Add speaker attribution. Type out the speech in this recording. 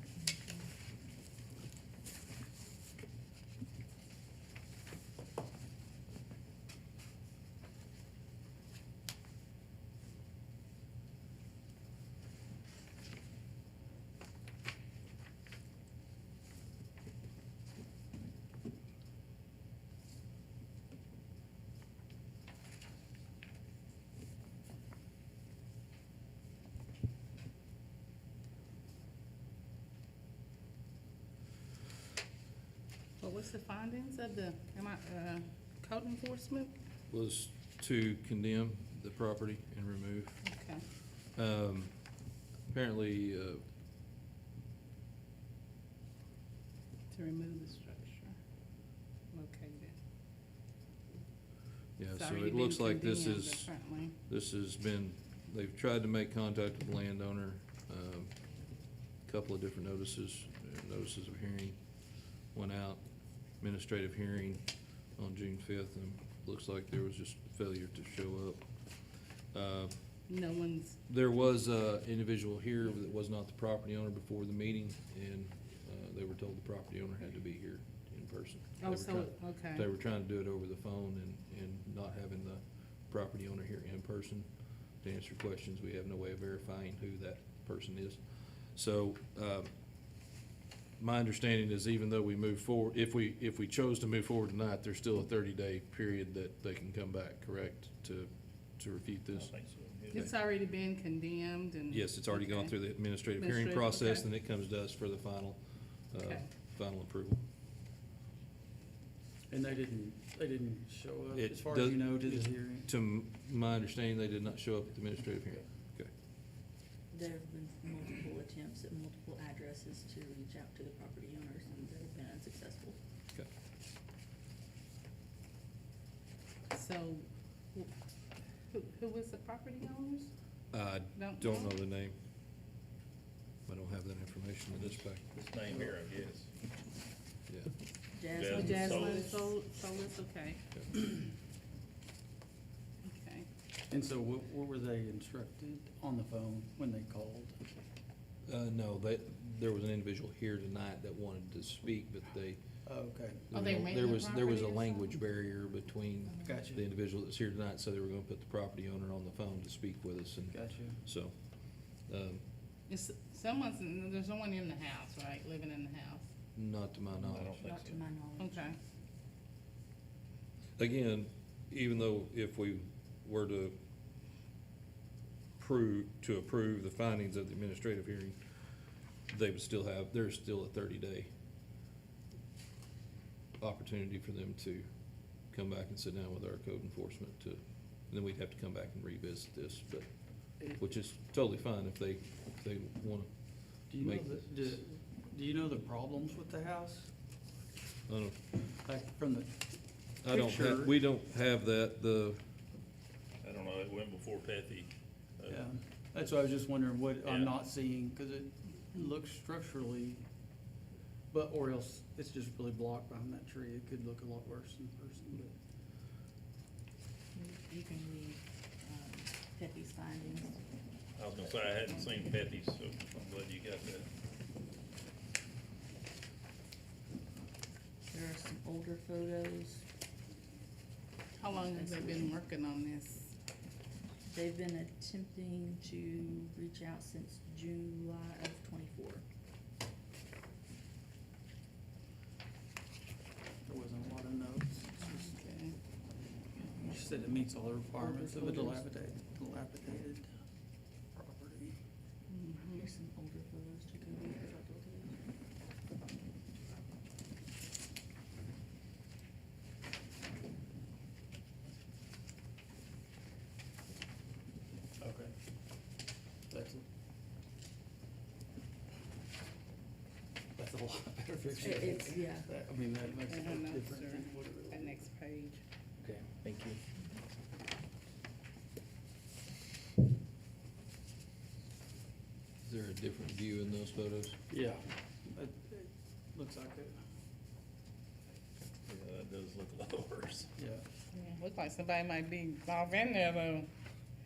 Speaker 1: What was the findings of the, am I, uh, code enforcement?
Speaker 2: Was to condemn the property and remove.
Speaker 1: Okay,
Speaker 2: Um, Apparently, uh,
Speaker 1: to remove the structure located.
Speaker 2: yeah,
Speaker 1: It's
Speaker 2: so
Speaker 1: already
Speaker 2: it
Speaker 1: been
Speaker 2: looks like this
Speaker 1: condemned,
Speaker 2: is,
Speaker 1: apparently.
Speaker 2: this has been, they've tried to make contact with the landowner, um, couple of different notices, uh, notices of hearing went out, administrative hearing on June fifth, and looks like there was just failure to show up. Uh,
Speaker 1: No one's,
Speaker 2: There was an individual here that was not the property owner before the meeting, and uh, they were told the property owner had to be here in person. They
Speaker 1: oh,
Speaker 2: were
Speaker 1: so,
Speaker 2: trying- They
Speaker 1: okay,
Speaker 2: were trying to do it over the phone and, and not having the property owner here in person to answer questions. We have no way of verifying who that person is. So um, my understanding is even though we move forward, if we, if we chose to move forward tonight, there's still a 30-day period that they can come back, correct, to, to refute
Speaker 3: I
Speaker 2: this?
Speaker 3: think so. yeah.
Speaker 1: it's already been condemned and.
Speaker 2: Yes, it's already gone
Speaker 1: Okay.
Speaker 2: through the administrative hearing
Speaker 1: Administrative,
Speaker 2: process, and
Speaker 1: okay.
Speaker 2: it comes to us for the final, uh,
Speaker 1: Okay.
Speaker 2: final approval.
Speaker 4: And they didn't, they didn't show up,
Speaker 2: It
Speaker 4: as far as
Speaker 2: does-
Speaker 4: you know, to
Speaker 2: it-
Speaker 4: the hearing?
Speaker 2: To m- my understanding, they did not show up at the administrative hearing. Okay.
Speaker 5: There have been multiple attempts at multiple addresses to reach out to the property owners, and they've been unsuccessful.
Speaker 2: Okay.
Speaker 1: So, wh- who, who was the property owners?
Speaker 2: I
Speaker 1: Don't
Speaker 2: don't
Speaker 1: know?
Speaker 2: know the name. I don't have that information in this packet.
Speaker 3: This name here, I guess.
Speaker 2: Yeah.
Speaker 5: Jasmine
Speaker 3: Jasmine
Speaker 1: Oh, Jasmine
Speaker 5: Solis.
Speaker 1: Sol, Solis, okay. Okay,
Speaker 4: And so what, what were they instructed on the phone when they called?
Speaker 2: Uh, no, they, there was an individual here tonight that wanted to speak, but they,
Speaker 4: Oh, Okay,
Speaker 1: Are Oh, they renting
Speaker 2: there
Speaker 1: the
Speaker 2: was, there was a
Speaker 1: property or something?
Speaker 2: language barrier between
Speaker 4: gotcha,
Speaker 2: the individual that's here tonight, so they were gonna put the property owner on the phone to speak with us, and
Speaker 4: gotcha.
Speaker 2: so, um,
Speaker 1: it's, someone's, in- there's someone in the house, right, living in the house,
Speaker 2: not to my
Speaker 3: I
Speaker 2: knowledge.
Speaker 3: don't think
Speaker 5: Not to
Speaker 3: so.
Speaker 5: my knowledge.
Speaker 1: okay.
Speaker 2: again, even though if we were to prove, to approve the findings of the administrative hearing, they would still have, there's still a thirty-day opportunity for them to come back and sit down with our code enforcement to, and then we'd have to come back and revisit this, but, which is totally fine if they, if they wanna,
Speaker 4: Do you know
Speaker 2: Make
Speaker 4: the, do,
Speaker 2: this-
Speaker 4: do you know the problems with the house?
Speaker 2: I don't,
Speaker 4: Like from the,
Speaker 2: I don't
Speaker 4: Picture.
Speaker 2: have, we don't have that, the,
Speaker 3: I don't know, it went before Patty. uh,
Speaker 4: yeah, that's why I was just wondering what
Speaker 3: Yeah.
Speaker 4: I'm not seeing, cause it looks structurally, but, or else it's just really blocked behind that tree, it could look a lot worse in person, but.
Speaker 5: You can read, um, Pepe's findings.
Speaker 3: I was gonna say, I hadn't seen Patty's, so I'm glad you got that.
Speaker 5: There are some older photos.
Speaker 1: How long have they been working on this?
Speaker 5: They've been attempting to reach out since July of twenty-four.
Speaker 4: There wasn't a lot of notes. It's just-
Speaker 1: Okay.
Speaker 4: She said it meets all the requirements of a dilapidated, dilapidated property.
Speaker 1: Mhm.
Speaker 5: Here's some older photos to go with. if I'd look at it.
Speaker 4: Okay. That's, a- that's a lot better picture.
Speaker 5: It- it's- yeah.
Speaker 4: That- I mean, that makes
Speaker 1: I
Speaker 4: it
Speaker 1: don't know,
Speaker 4: look different
Speaker 1: sir.
Speaker 4: than what it
Speaker 1: That
Speaker 4: really.
Speaker 1: next page.
Speaker 4: Okay, thank you.
Speaker 2: is there a different view in those photos?
Speaker 4: Yeah, it, it looks like it,
Speaker 3: Yeah, That does look a lot worse.
Speaker 4: yeah.
Speaker 1: Yeah, Looks like somebody might be off in there though.